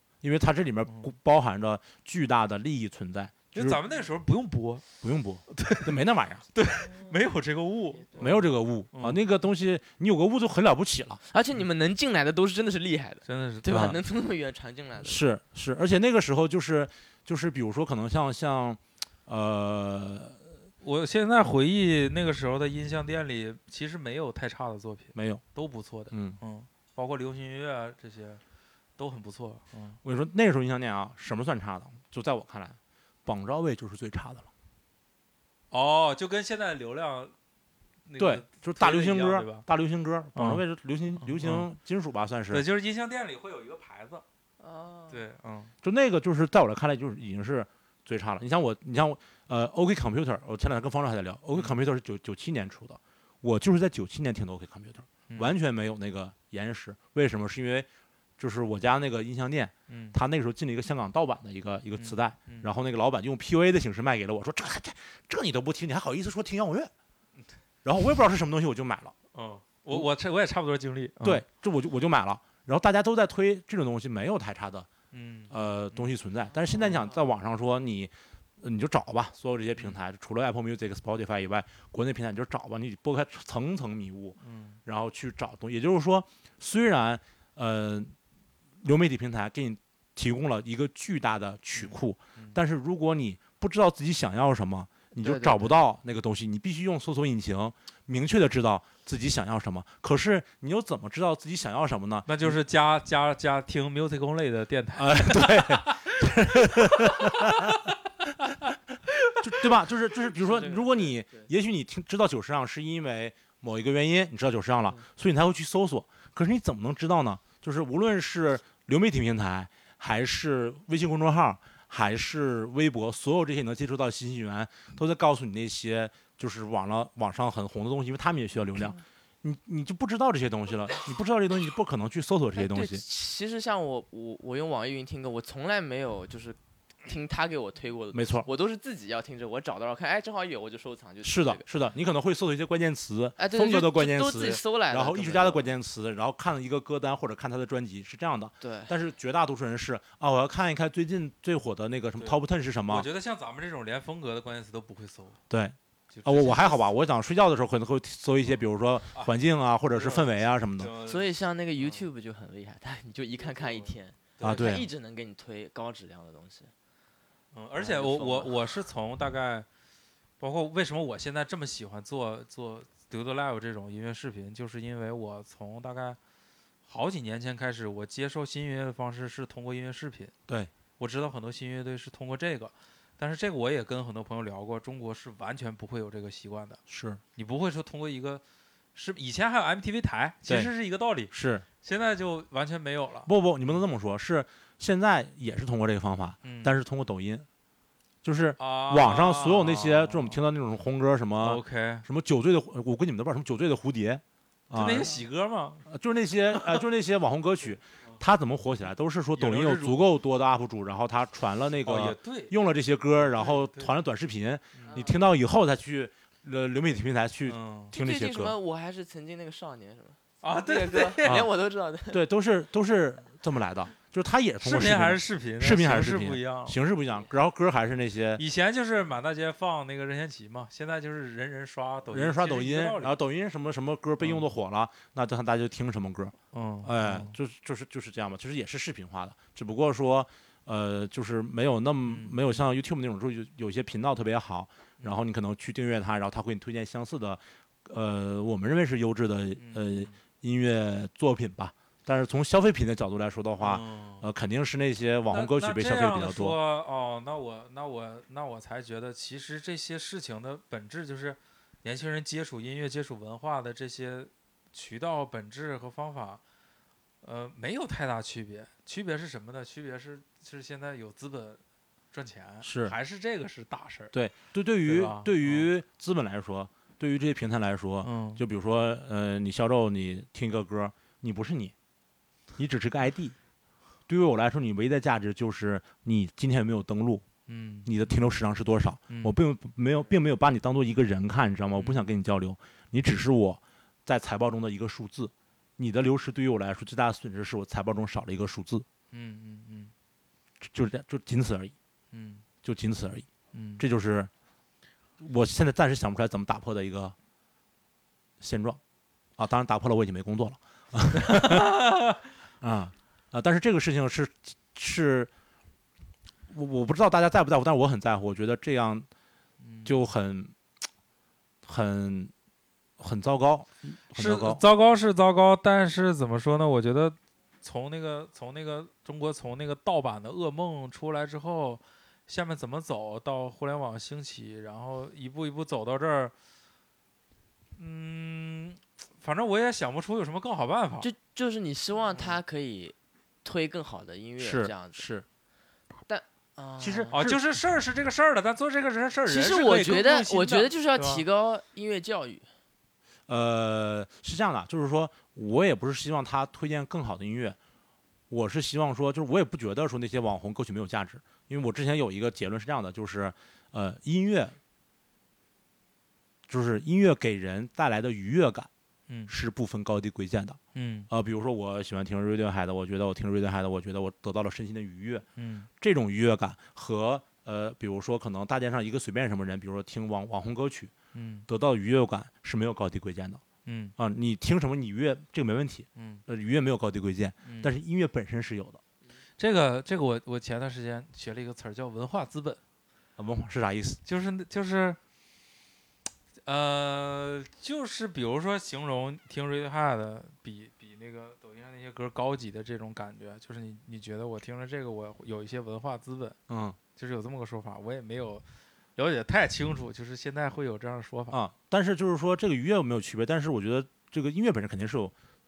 因为它这里面嗯包包含着巨大的利益存在，因就为是咱们那时候不用播，不用播，对，没那玩 意儿，没有这个雾。没有这个物啊，嗯那个东西你有个物就很了不起了，而且你们能进来的都是真的是厉害的，真的是对吧？啊能从那么远传进来的，是是，而且那个时候就是就是比如说可能像像，呃，我现在回忆那个时候的音像店里，其实没有太差的作品，没有，都不错的。嗯。嗯，包括流行音乐啊这些，都很不错。嗯，我跟你说，那时候音像店啊，什么算差的？就在我看来，榜照位就是最差的了。哦，就跟现在流量，那个、对，就是大推流的行一样歌对吧儿，大流行歌儿，榜照嗯位是流行流行金属吧，算对，是。就是音像店里会有一个牌子。哦，对，嗯就那个就是在我来看来，就是已经是最差了。你像我，你像我，呃，OK Computer，我前两天跟方舟还在聊，OK 嗯 Computer 是九九七年出的，我就是在九七年听的 OK Computer，嗯完全没有那个延时。为什么？是因为就是我家那个音像店，嗯，他那个时候进了一个香港盗版的一个一个磁带，嗯然后那个老板用 PUA 的形式卖给了我，说这这这你都不听，你还好意思说听摇滚乐？然后我也不知道是什么东西，我就买了。嗯，我我差我也差不多经历。嗯对，，这我就我就买了。然后大家都在推这种东西，没有太差的嗯，呃东西存在。但是现在你想在网上说你，呃你就找吧，所有这些平嗯台，除了 Apple Music、Spotify 以外，国内平台你就找吧，你拨开层层迷雾，嗯然后去找东西。也就是说，虽然呃流媒体平台给你提供了一个巨大的曲库，嗯但是如果你不知道自己想要什么，你就对对找不对到那个东西。你必须用搜索引擎明确的知道自己想要什么。可是你又怎么知道自己想要什么呢？那就是加加加听 musical 类的电台。哎，对，就对吧？就是就是，比如说，是这个如果你对也许你听知道九十让是因为某一个原因，你知道九十让了嗯，所以你才会去搜索。可是你怎么能知道呢？就是无论是流媒体平台，还是微信公众号，还是微博，所有这些你能接触到的信息源，都在告诉你那些就是网了网上很红的东西，因为他们也需要流量。嗯你你就不知道这些东西了，你不知道这些东西，你不可能去搜索这些哎东对西。其实像我我我用网易云听歌，我从来没有就是听他给我推过的，没错，我都是自己要听着，我找到了看，哎，正好有我就收藏，就是听这的个，，是的，你可能会搜索一些关键词，哎，对，风就格的关就键都自己词，搜来的，然后艺根术本家的就关，键词，然后看一个歌单或者看他的专辑是这样的。对，但是绝大多数人是啊，我要看一看最近最火的那个什么对 Top Ten 是什么我啊、觉得像咱们这种连风格的关键词都不会搜，对就啊我直接我还好吧，我想睡觉的时候可能会搜嗯一些，比如说环境啊，或者是氛围啊什么的。就所以像那嗯个 YouTube 就很厉害，它你就一看看一天，啊对它一直能给你推高质量的东西，嗯，而且我我我是从大概，包括为什么我现在这么喜欢做做 Dude Live 这种音乐视频，就是因为我从大概好几年前开始，我接受新音乐的方式是通过音乐视频。对，我知道很多新乐队是通过这个，但是这个我也跟很多朋友聊过，中国是完全不会有这个习惯的。是你不会说通过一个是以前还有 MTV 台，其对实是一个道理，是，现在就完全没有了。不不，你不能这么说，是现在也是通过这个方法，嗯，啊但是是通过抖音，就是网网上所有那些，就我们听到那种啊红歌什么 OK，什么酒醉的蝴，我跟你们都不知道什么酒醉的蝴蝶就啊那，些喜歌嘛，呃就是那些呃，就是那些网红 歌曲，它怎么火起来，都是说抖音有流有之主足够多的 UP 主，然后他传了那哦也个对，用了这些歌，然对后对传了短视频，嗯你听到以后才去呃流媒体平台去嗯听这最些近什么歌，我还是曾经那个少年什么啊，对那个歌，啊连我都知道的，对，都是都是这么来的，就是他 也是视通过频还是视频呢，视频还是形式视频不一样。形式不一样，然后歌还是那些以前就是满大街放那个任贤齐嘛，现在就是人人刷抖音，人刷其实抖一音，个道理然后抖音什么什么歌被用的火了，那就大家就听什么歌，嗯，哎嗯，就是就是就是这样吧，其实也是视频化的，只不过说，呃，就是没有那么嗯没有像 YouTube 那种，就是有有些频道特别好，然后你可能去订阅它，然后它会给你推荐相似的，呃，我们认为是优质的呃嗯音乐作品吧。但是从消费品的角度来说的话，嗯呃，肯定是那些网红那歌曲那被这消费样比较地多说。哦，那我那我那我才觉得，其实这些事情的本质就是年轻人接触音乐、接触文化的这些渠道、本质和方法，呃，没有太大区别。区别是什么呢？区别是是现在有资本赚钱，是还是这个是大事儿。对，对，对于吧对于资本来说，对于这些平台来说，嗯，就比如说，呃，你销售，你听一个歌，你不是你，你只是个 ID。对于我来说，你唯一的价值就是你今天有没有登录，嗯，你的停留时长是多少。嗯我并没有，并没有把你当做一个人看，你知道吗？我不嗯想跟你交流，你只是我在财报中的一个数字。你的流失对于我来说最大的损失是我财报中少了一个数字，嗯嗯嗯就就是这样，就仅此而已，嗯就仅此而已。嗯，这就是我现在暂时想不出来怎么打破的一个现状啊。当然打破了，我已经没工作了。 啊啊！但是这个事情是是，我我不知道大家在不在乎，但是我很在乎。我觉得这样嗯就很很很糟糕，很是糟糕。糟糕是糟糕，但是怎么说呢？我觉得从那个从那个中国从那个盗版的噩梦出来之后，下面怎么走到互联网兴起，然后一步一步走到这儿，嗯，反正我也想不出有什么更好办法。就就是你希望他可以推更好的音乐是这样子，是，啊其实哦，就是事儿是这个事儿了，但做这个人事儿人其是实可以我更觉得用，心我觉的嗯得就是要对吧提高音乐教育。呃，是这样的，就是说我也不是希望他推荐更好的音乐，我是希望说，就是我也不觉得说那些网红歌曲没有价值，因为我之前有一个结论是这样的，就是呃，音乐就是音乐给人带来的愉悦感嗯是不分高低贵贱的。嗯呃，比如说我喜欢听 Radiohead，我觉得我听 Radiohead，我觉得我得到了身心的愉悦，嗯这种愉悦感和呃，比如说可能大街上一个随便什么人，比如说听网网红歌曲嗯得到愉悦感是没有高低贵贱的。嗯啊，你听什么你愉悦这个没问题，嗯呃，愉悦没有高低贵贱，嗯，但是音乐本身是有的。这个这个我我前段时间学了一个词儿叫文化资本。啊，文化是啥意思？就是那就是，呃，就是比如说形容听 Radiohead 比比那个抖音上那些歌高级的这种感觉，就是你你觉得我听了这个我有一些文化资本，嗯就是有这么个说法，我也没有了解太清楚，就是现在会有这样的说法。啊，但是就是说这个愉悦有没有区别？但是我觉得这个音乐本身肯定是有，